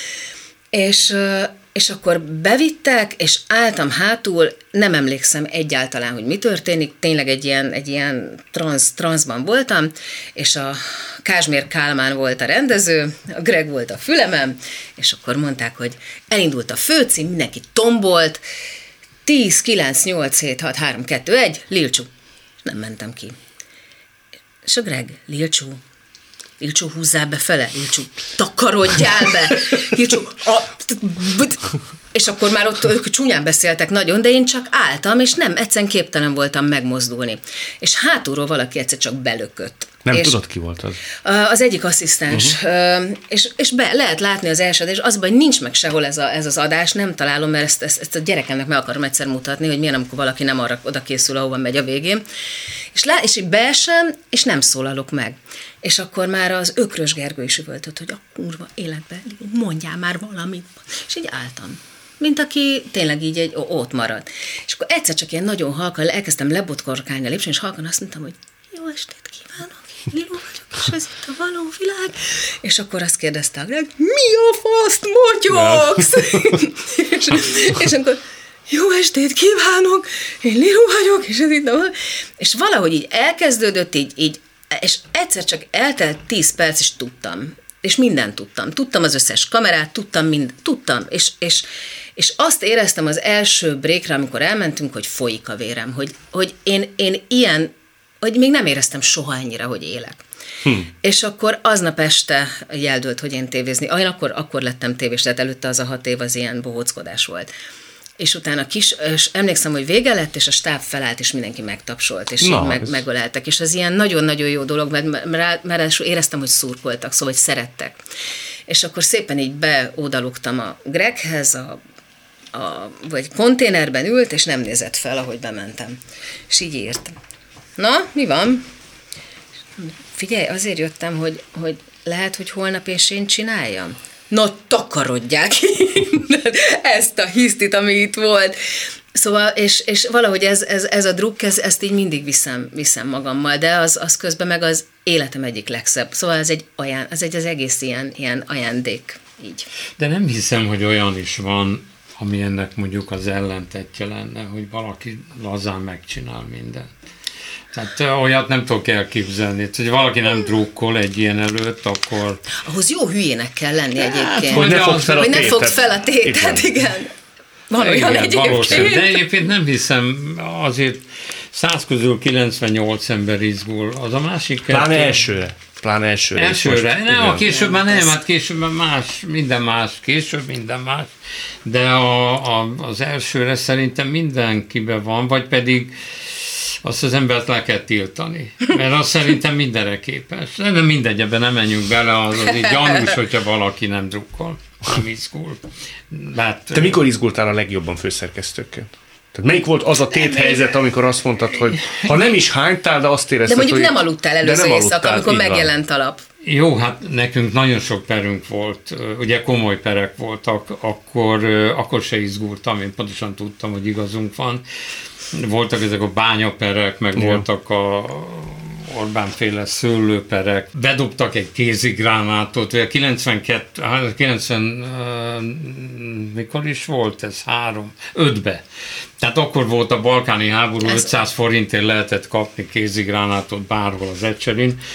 És, és akkor bevittek, és álltam hátul, nem emlékszem egyáltalán, hogy mi történik, tényleg egy ilyen, egy ilyen transz, transzban voltam, és a Kázsmér Kálmán volt a rendező, a Greg volt a fülemem, és akkor mondták, hogy elindult a főcím, mindenki tombolt, 10, 9, 8, 7, 6, 3, 2, 1, Lilcsú. Nem mentem ki. És a Greg, Lilcsú, Ilcsó, húzzál be fele, Ilcsó, takarodjál be, Ilcsó, a, és akkor már ott ők csúnyán beszéltek nagyon, de én csak álltam, és nem, egyszerűen képtelen voltam megmozdulni. És hátulról valaki egyszer csak belökött. Nem és tudod, ki volt az? Az egyik asszisztens. Uh-huh. És, és be, lehet látni az első és az, hogy nincs meg sehol ez, a, ez az adás, nem találom, mert ezt, ezt, ezt a gyerekemnek meg akarom egyszer mutatni, hogy milyen, amikor valaki nem arra oda készül, ahova megy a végén. És, lá, és beesem, és nem szólalok meg. És akkor már az ökrös Gergő is üvöltött, hogy a kurva életbe, mondjál már valamit. És így álltam mint aki tényleg így egy, ott marad. És akkor egyszer csak ilyen nagyon halkan elkezdtem lebotkorkálni a lépcsőn, és halkan azt mondtam, hogy jó estét kívánok, Liló vagyok, és ez itt a való világ. És akkor azt kérdezte a Greg, mi a faszt motyogsz? és, és akkor jó estét kívánok, én Liló vagyok, és ez itt a És valahogy így elkezdődött, így, így és egyszer csak eltelt tíz perc, és tudtam. És mindent tudtam. Tudtam az összes kamerát, tudtam mind, tudtam. És, és, és azt éreztem az első brékre, amikor elmentünk, hogy folyik a vérem, hogy, hogy én, én ilyen, hogy még nem éreztem soha ennyire, hogy élek. Hm. És akkor aznap este jeldült, hogy én tévézni. Én akkor, akkor lettem tévés, tehát előtte az a hat év az ilyen bohóckodás volt és utána kis, és emlékszem, hogy vége lett, és a stáb felállt, és mindenki megtapsolt, és Na, meg, ez... megöleltek. És az ilyen nagyon-nagyon jó dolog, mert, mert, mert éreztem, hogy szurkoltak, szóval, hogy szerettek. És akkor szépen így beódalugtam a Greghez, a, a, vagy konténerben ült, és nem nézett fel, ahogy bementem. És így írt. Na, mi van? Figyelj, azért jöttem, hogy, hogy lehet, hogy holnap és én csináljam na takarodják ezt a hisztit, ami itt volt. Szóval, és, és valahogy ez, ez, ez a druk, ez, ezt így mindig viszem, viszem magammal, de az, az közben meg az életem egyik legszebb. Szóval ez egy, aján, ez egy az egész ilyen, ilyen ajándék. Így. De nem hiszem, hogy olyan is van, ami ennek mondjuk az ellentetje lenne, hogy valaki lazán megcsinál mindent. Tehát olyat nem tudok elképzelni. hogy valaki nem drukkol egy ilyen előtt, akkor... Ahhoz jó hülyének kell lenni hát, egyébként. Hogy ne fogd fel a tétet. Hogy ne fel a tétet, igen. igen. Van olyan igen, egyébként. Valószínű. De egyébként nem hiszem, azért 100 közül 98 ember izgul. Az a másik Pláne kettő... elsőre. Pláne elsőre. Elsőre. Most, nem, a később már nem, hát később már más, minden más, később minden más. De a, a, az elsőre szerintem mindenkiben van, vagy pedig azt az embert le kell tiltani. Mert azt szerintem mindenre képes. De nem mindegy, ebben nem menjünk bele, az, az így gyanús, hogyha valaki nem drukkol, nem izgul. Hát, Te mikor izgultál a legjobban főszerkesztőként? Tehát melyik volt az a téthelyzet, amikor azt mondtad, hogy ha nem is hánytál, de azt érezted, De mondjuk hogy... nem aludtál előző nem éjszaka, amikor megjelent a lap. Jó, hát nekünk nagyon sok perünk volt, ugye komoly perek voltak, akkor, akkor se izgultam, én pontosan tudtam, hogy igazunk van, voltak ezek a bányaperek, meg Igen. voltak a Orbán féle szőlőperek, bedobtak egy kézigránátot, ugye 92, 90, uh, mikor is volt ez? Három, ötbe. Tehát akkor volt a balkáni háború, ez... 500 forintért lehetett kapni kézigránátot bárhol az ecserin.